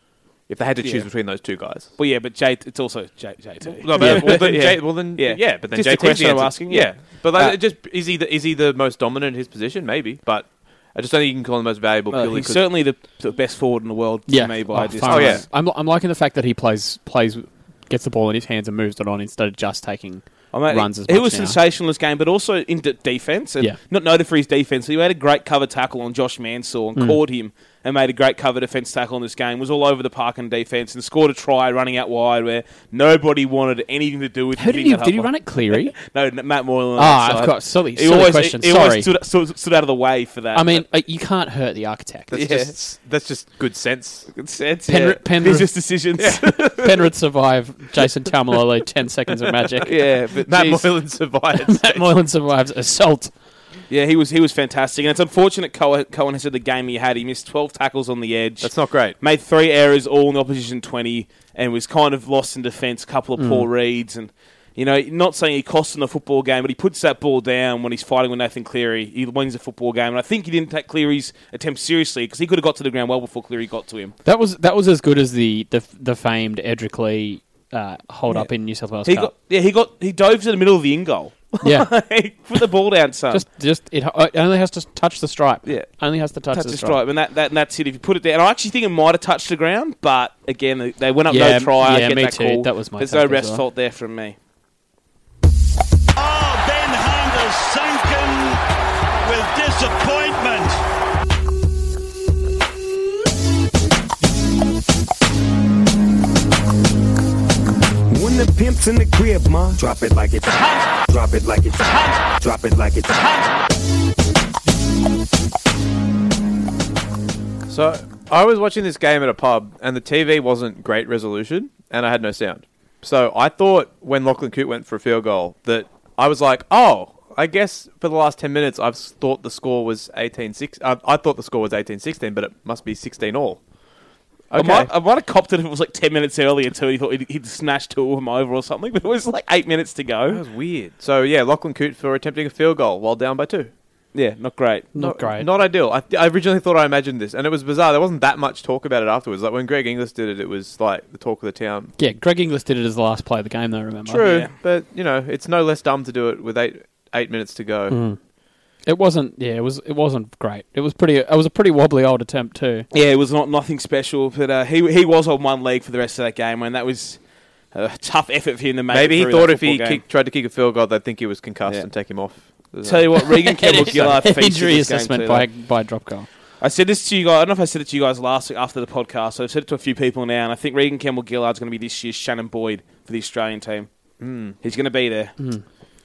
If they had to choose Yeah. between those two guys. well, yeah, but J, it's also J, JT. No, but Yeah. well then, Yeah. J, well then, Yeah. yeah. but then Just a JT's question I'm answer. asking, yeah. Yeah, but like, Uh, it just is he the, is he the most dominant in his position? Maybe, but I just don't think you can call him the most valuable. Well, purely he's 'cause- certainly the, the best forward in the world to me by a far distance. Oh, out. yeah. I'm, I'm liking the fact that he plays plays gets the ball in his hands and moves it on instead of just taking I mean, runs as he much was now. sensational this game, but also in de- defense. And Yeah. Not noted for his defense. He had a great cover tackle on Josh Mansell and Hmm. caught him and made a great cover defense tackle in this game. Was all over the park in defense and scored a try running out wide where nobody wanted anything to do with Who him did being he that did he hard- run it Cleary? No, n- Matt Moylan. Ah, of course. Silly, silly always, question. He, he Sorry. always stood, stood, stood out of the way for that. I mean, uh, you can't hurt the architect. that's Yeah. just that's just good sense. But it's, it's, Penri- yeah. Penrith- These just decisions. Yeah, Penrith survive Jason Tamalolo 10 seconds of magic. but Matt geez. Moylan survived. Matt Moylan survives assault. Yeah, he was he was fantastic, and it's unfortunate Cohen, Cohen has had the game he had. He missed twelve tackles on the edge. that's not great. made three errors all in the opposition 20 and was kind of lost in defence, couple of Mm. poor reads. And, you know, not saying he cost in the football game, but he puts that ball down when he's fighting with Nathan Cleary. He wins the football game. And I think he didn't take Cleary's attempt seriously because he could have got to the ground well before Cleary got to him. That was that was as good as the the, the famed Edric Lee uh, hold up in New South Wales He got, Cup. yeah, he got he dove to the middle of the in goal. yeah, he put the ball down, son. just just it, it only has to touch the stripe. Yeah. only has to touch, touch the, the stripe. stripe, and that, that and that's it. If you put it down, I actually think it might have touched the ground, but again, they- they went up Yeah, no try. I yeah, get me that too. call. That was my There's take no as rest well. fault there from me. Oh, Ben Hunt is sunken with disappointment. When the pimp's in the crib, ma, drop it like it's hot. Drop it like it's hot. Drop it like it's hot. So I was watching this game at a pub, and the TV wasn't great resolution, and I had no sound. So I thought when Lachlan Coote went for a field goal that I was like, oh, I guess for the last ten minutes I've s- thought the score was 18-6. I, I thought the score was 18-16, but it must be sixteen all. I, Okay. might, I might have copped it if it was like 10 minutes earlier too. He thought he'd, he'd smash two of them over or something, but it was like eight minutes to that go. was weird. So yeah, Lachlan Coote for attempting a field goal while down by two. Yeah, not great. Not great. Not ideal. I, I originally thought I imagined this, and it was bizarre. There wasn't that much talk about it afterwards. Like when Greg Inglis did it, it was like the talk of the town. Yeah, Greg Inglis did it as the last play of the game, though. Remember? True, Yeah. but you know, it's no less dumb to do it with eight eight minutes to go. It wasn't. Yeah, it was. It wasn't great. It was pretty. It was a pretty wobbly old attempt too. Yeah, it was not nothing special, but uh, he he was on one leg for the rest of that game, and that was a tough effort for him to make. Maybe it he through thought that if he football game. kick, tried to kick a field goal, they'd think he was concussed Yeah. and take him off. Tell you what, Regan Campbell Gillard featured Injury this game assessment too, by though. by drop goal. I said this to you guys. I don't know if I said it to you guys last week after the podcast. So I've said it to a few people now, and I think Regan Campbell Gillard's going to be this year's Shannon Boyd for the Australian team. Hmm. He's going to be there.